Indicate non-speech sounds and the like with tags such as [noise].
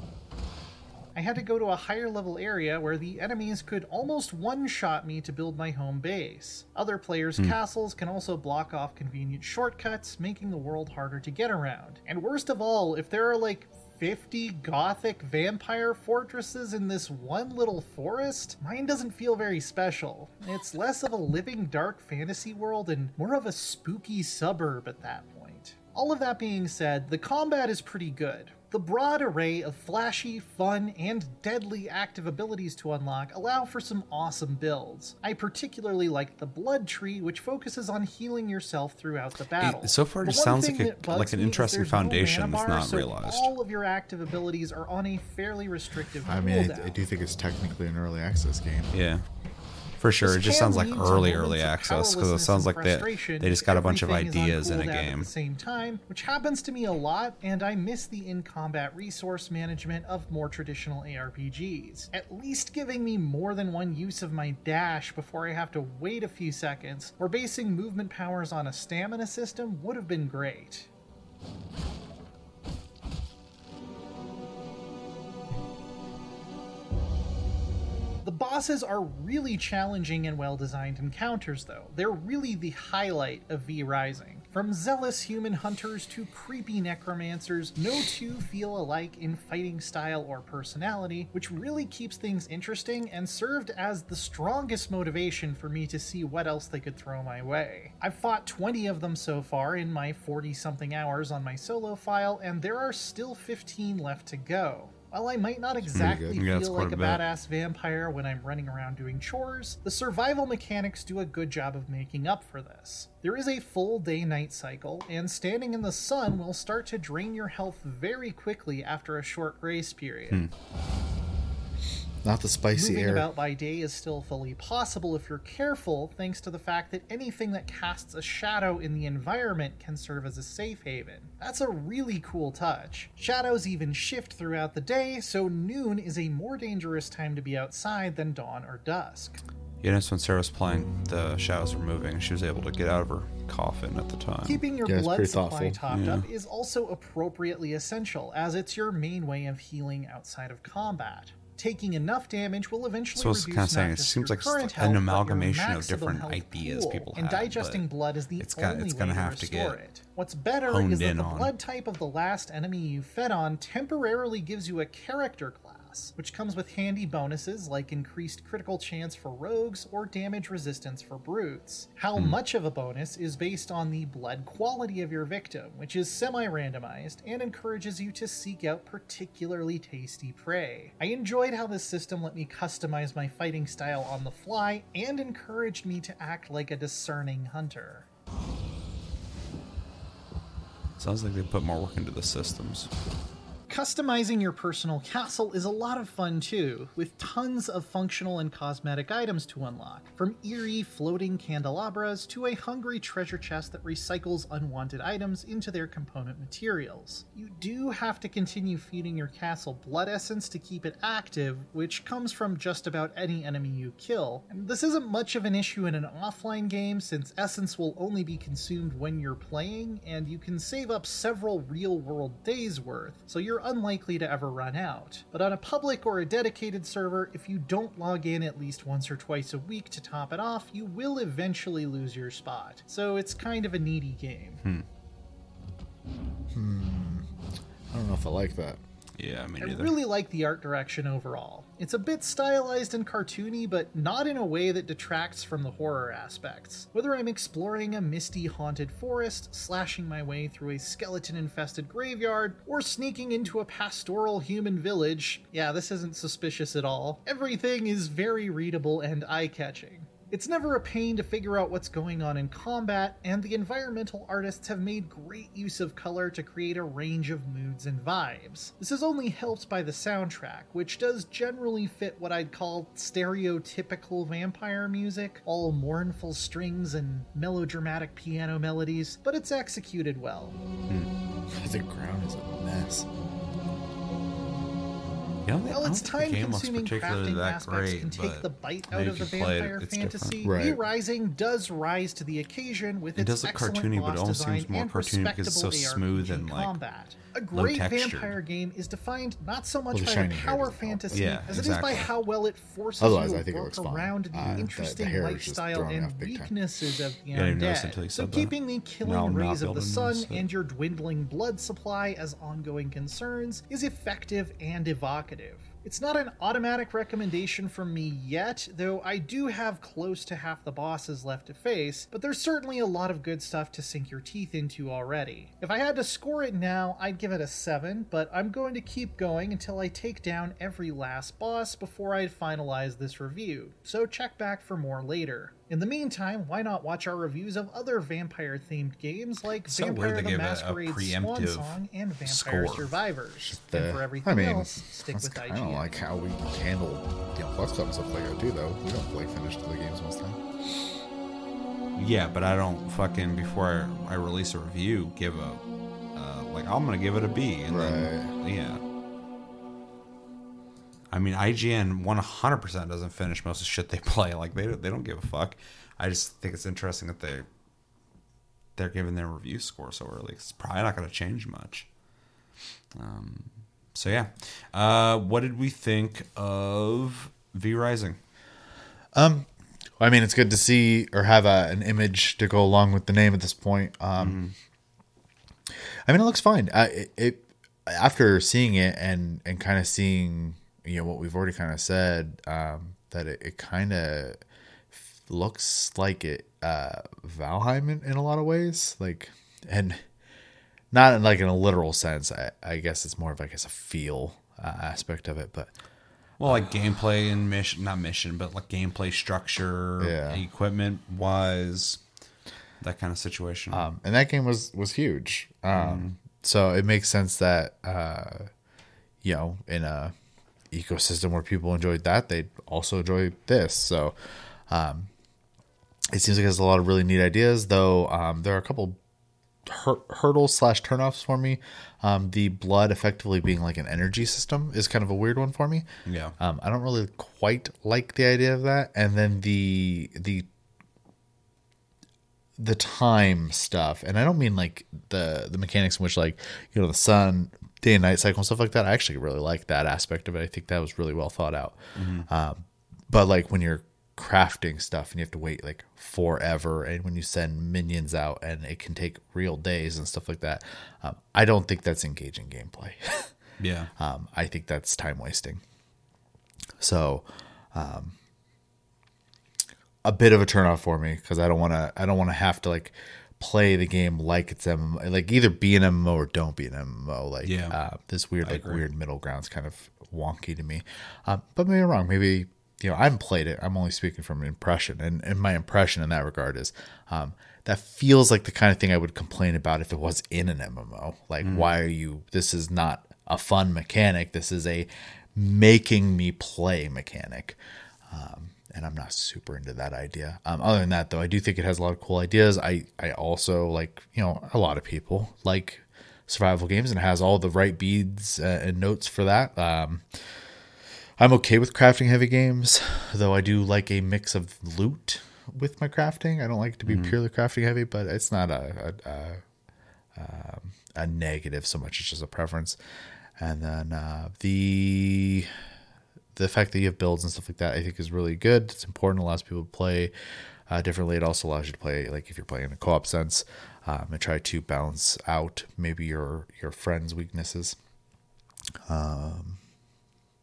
I had to go to a higher level area where the enemies could almost one shot me to build my home base. Other players' hmm. castles can also block off convenient shortcuts, making the world harder to get around. And worst of all, if there are like 50 gothic vampire fortresses in this one little forest, mine doesn't feel very special. It's less of a living dark fantasy world and more of a spooky suburb at that point. All of that being said, the combat is pretty good. The broad array of flashy, fun, and deadly active abilities to unlock allow for some awesome builds. I particularly like the Blood Tree, which focuses on healing yourself throughout the battle. so far it just sounds like a- like an interesting there's no foundation that's not so realized. All of your active abilities are on a fairly restrictive I mean. I, I do think it's technically an early access game. Yeah. For sure. This It just sounds like early, early access because it sounds like they, they just got a bunch of everything is on ideas in a cooldown At game. the same time, which happens to me a lot, and I miss the in-combat resource management of more traditional ARPGs. At least giving me more than one use of my dash before I have to wait a few seconds, or basing movement powers on a stamina system would have been great. The bosses are really challenging and well designed encounters, though. They're really the highlight of V Rising. From zealous human hunters to creepy necromancers, no two feel alike in fighting style or personality, which really keeps things interesting and served as the strongest motivation for me to see what else they could throw my way. I've fought 20 of them so far in my 40 something hours on my solo file, and there are still 15 left to go. While I might not exactly. Yeah, feel like a a badass vampire when I'm running around doing chores, the survival mechanics do a good job of making up for this. There is a full day night cycle, and standing in the sun will start to drain your health very quickly after a short grace period. Not the spicy Moving air. about by day is still fully possible if you're careful, thanks to the fact that anything that casts a shadow in the environment can serve as a safe haven. That's a really cool touch. Shadows even shift throughout the day, so noon is a more dangerous time to be outside than dawn or dusk. You notice when Sarah was playing, the shadows were moving, and she was able to get out of her coffin at the time. Keeping your Yeah, blood pretty supply thoughtful. topped up is also appropriately essential, as it's your main way of healing outside of combat. Taking enough damage will eventually So reduce kinda saying, not it seems like an health, but your amalgamation of different ideas pool, people and digesting blood is the it's got- only it's way gonna to have to get it. What's better is that the on. blood type of the last enemy you fed on temporarily gives you a character class, which comes with handy bonuses like increased critical chance for rogues or damage resistance for brutes. How Hmm. much of a bonus is based on the blood quality of your victim, which is semi randomized and encourages you to seek out particularly tasty prey. I enjoyed how this system let me customize my fighting style on the fly and encouraged me to act like a discerning hunter. Sounds like they put more work into the systems. Customizing your personal castle is a lot of fun too, with tons of functional and cosmetic items to unlock, from eerie floating candelabras to a hungry treasure chest that recycles unwanted items into their component materials. You do have to continue feeding your castle blood essence to keep it active, which comes from just about any enemy you kill. And this isn't much of an issue in an offline game since essence will only be consumed when you're playing, and you can save up several real world days worth, so you're unlikely to ever run out. But on a public or a dedicated server, if you don't log in at least once or twice a week to top it off, you will eventually lose your spot. So it's kind of a needy game. Hmm. Hmm. I don't know if I like that. Yeah, I mean, I really like the art direction overall. It's a bit stylized and cartoony, but not in a way that detracts from the horror aspects. Whether I'm exploring a misty haunted forest, slashing my way through a skeleton infested graveyard, or sneaking into a pastoral human village, yeah, this isn't suspicious at all. Everything is very readable and eye catching. It's never a pain to figure out what's going on in combat, and the environmental artists have made great use of color to create a range of moods and vibes. This is only helped by the soundtrack, which does generally fit what I'd call stereotypical vampire music, all mournful strings and melodramatic piano melodies, but it's executed well. Hmm. [laughs] The ground is a mess. You know, I While don't its time-consuming crafting that aspects great, can take the bite out of the you play it, vampire fantasy, different. Right. V Rising does rise to the occasion with It its does look excellent cartoony, but it boss almost seems design more and cartoony because it's so respectable smooth and, like, combat. A great vampire game is defined not so much Well, by the power fantasy Yeah, as exactly. it is by how well it forces Otherwise, you to work looks fun. around the Uh, the- the interesting hair is lifestyle and off big time. weaknesses of the Yeah, I didn't notice undead. So keeping the killing No, I'm not rays of the sun and your dwindling blood supply as ongoing concerns is effective and evocative. It's not an automatic recommendation from me yet, though I do have close to half the bosses left to face, but there's certainly a lot of good stuff to sink your teeth into already. If I had to score it now, I'd give it a 7, but I'm going to keep going until I take down every last boss before I finalize this review, so check back for more later. In the meantime, why not watch our reviews of other vampire themed games like So Vampire the give it a Masquerade Swan Song and Vampire score. Survivors? The- and for everything I mean, else, stick that's with kind of IGN. like how we handle you know Plus Club and stuff like that too. Though we don't play finish to the games most time. Yeah, but I don't fucking before I, I release a review give a uh, like I'm gonna give it a B and then yeah. I mean, IGN 100% doesn't finish most of the shit they [laughs] play. Like they they don't give a fuck. I just think it's interesting that they they're giving their review score so early. It's probably not going to change much. Um, so yeah, uh, what did we think of V Rising? Um, I mean, it's good to see or have a, an image to go along with the name at this point. Um, I mean, it looks fine. I, it, it after seeing it and and kind of seeing you know what we've already kind of said um, that it, it kind of looks like it uh, Valheim in, in a lot of ways, like and not in like in a literal sense. I, I guess it's more of like guess a feel uh, aspect of it, but Well, like gameplay and mission, not mission, but like gameplay structure, Yeah. equipment wise, that kind of situation. um, and that game was was huge. Um, So it makes sense that uh, you know in a ecosystem where people enjoyed that, they'd also enjoy this. So um, it seems like it has a lot of really neat ideas, though. Um, there are a couple hur- hurdles slash turnoffs for me. Um, the blood effectively being like an energy system is kind of a weird one for me. Yeah. Um, I don't really quite like the idea of that. And then the the the time stuff, and I don't mean like the the mechanics in which like you know the sun day and night cycle and stuff like that. I actually really like that aspect of it. I think that was really well thought out. Um, but like when you're crafting stuff and you have to wait like forever, and when you send minions out and it can take real days and stuff like that, um, I don't think that's engaging gameplay. [laughs] Yeah. um, I think that's time wasting. So, um, a bit of a turnoff for me because I don't want to. I don't want to have to like play the game like it's MMO, like either be an MMO or don't be an MMO. Like, Yeah. uh, this weird like weird middle ground's kind of wonky to me. Um, but maybe I'm wrong. Maybe you know I haven't played it. I'm only speaking from an impression, and and my impression in that regard is. Um, that feels like the kind of thing I would complain about if it was in an MMO. Like, why are you? This is not a fun mechanic. This is a making me play mechanic. Um, and I'm not super into that idea. Um, other than that, though, I do think it has a lot of cool ideas. I, I also like, you know, a lot of people like survival games and it has all the right beads uh, and notes for that. Um, I'm okay with crafting heavy games, though I do like a mix of loot with my crafting. I don't like it to be purely crafting heavy, but it's not a, a, a um, a negative so much it's just a preference and then uh, the the fact that you have builds and stuff like that i think is really good. It's important. It allows people to play uh, differently. It also allows you to play like if you're playing in a co-op sense um, and try to balance out maybe your your friends weaknesses. Um